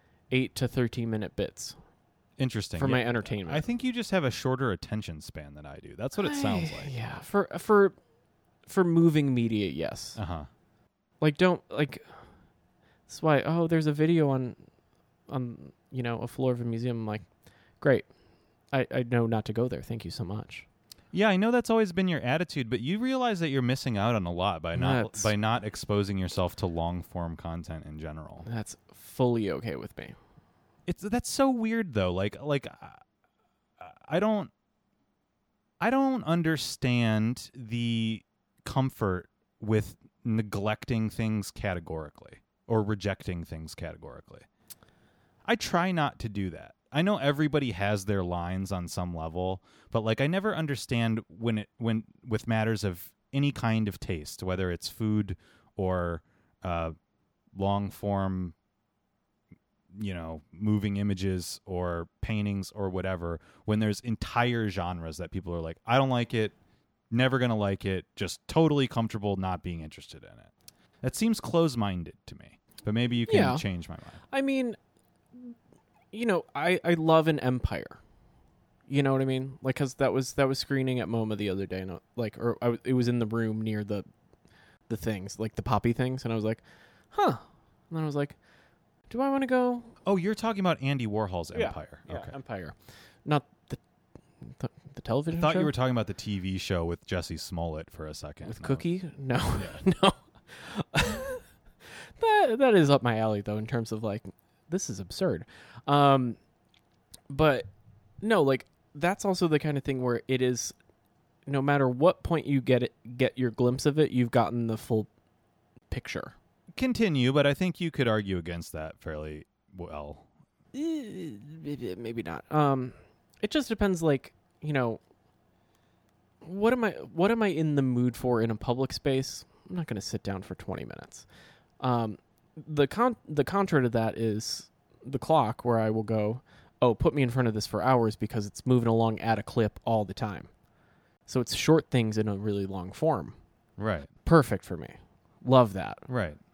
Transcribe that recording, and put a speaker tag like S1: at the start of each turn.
S1: eight to thirteen minute bits
S2: Interesting.
S1: for
S2: Yeah.
S1: my entertainment.
S2: I think you just have a shorter attention span than I do. That's what it sounds
S1: I-
S2: like.
S1: Yeah, for for for moving media, yes.
S2: Uh huh.
S1: like don't like. That's why. Oh, there's a video on on you know a floor of a museum. I'm like, great. I I know not to go there. Thank you so much.
S2: Yeah, I know that's always been your attitude, but you realize that you're missing out on a lot by not
S1: That's-
S2: by not exposing yourself to long form content in general.
S1: That's fully okay with me.
S2: It's that's so weird though. Like like I- I don't I don't understand the comfort with neglecting things categorically or rejecting things categorically. I try not to do that. I know everybody has their lines on some level, but like I never understand when it when with matters of any kind of taste, whether it's food or uh long form you know, moving images or paintings or whatever, when there's entire genres that people are like, I don't like it, never gonna like it, just totally comfortable not being interested in it. That seems close minded to me. But maybe you can
S1: Yeah.
S2: change my mind.
S1: I mean, you know, I I love an empire. You know what I mean? Like, cause that was that was screening at MoMA the other day, and I, like, or I, w- it was in the room near the the things, like the poppy things, and I was like, huh. And then I was like, do I want to go?
S2: Oh, you're talking about Andy Warhol's
S1: Yeah.
S2: Empire.
S1: Yeah,
S2: okay.
S1: Empire, not the the, the television.
S2: I thought
S1: show?
S2: you were talking about the TV show with Jesse Smollett for a second.
S1: with
S2: No.
S1: Cookie. No, no. that that is up my alley though in terms of like this is absurd. Um, but no, like that's also the kind of thing where it is. No matter what point you get it, get your glimpse of it, you've gotten the full picture.
S2: Continue, but I think you could argue against that fairly well.
S1: Eh, maybe maybe not um it just depends like you know what am i what am i in the mood for in a public space i'm not going to sit down for 20 minutes um the con the contrary to that is the clock where i will go oh put me in front of this for hours because it's moving along at a clip all the time so it's short things in a really long form
S2: Right.
S1: perfect for me love that
S2: Right.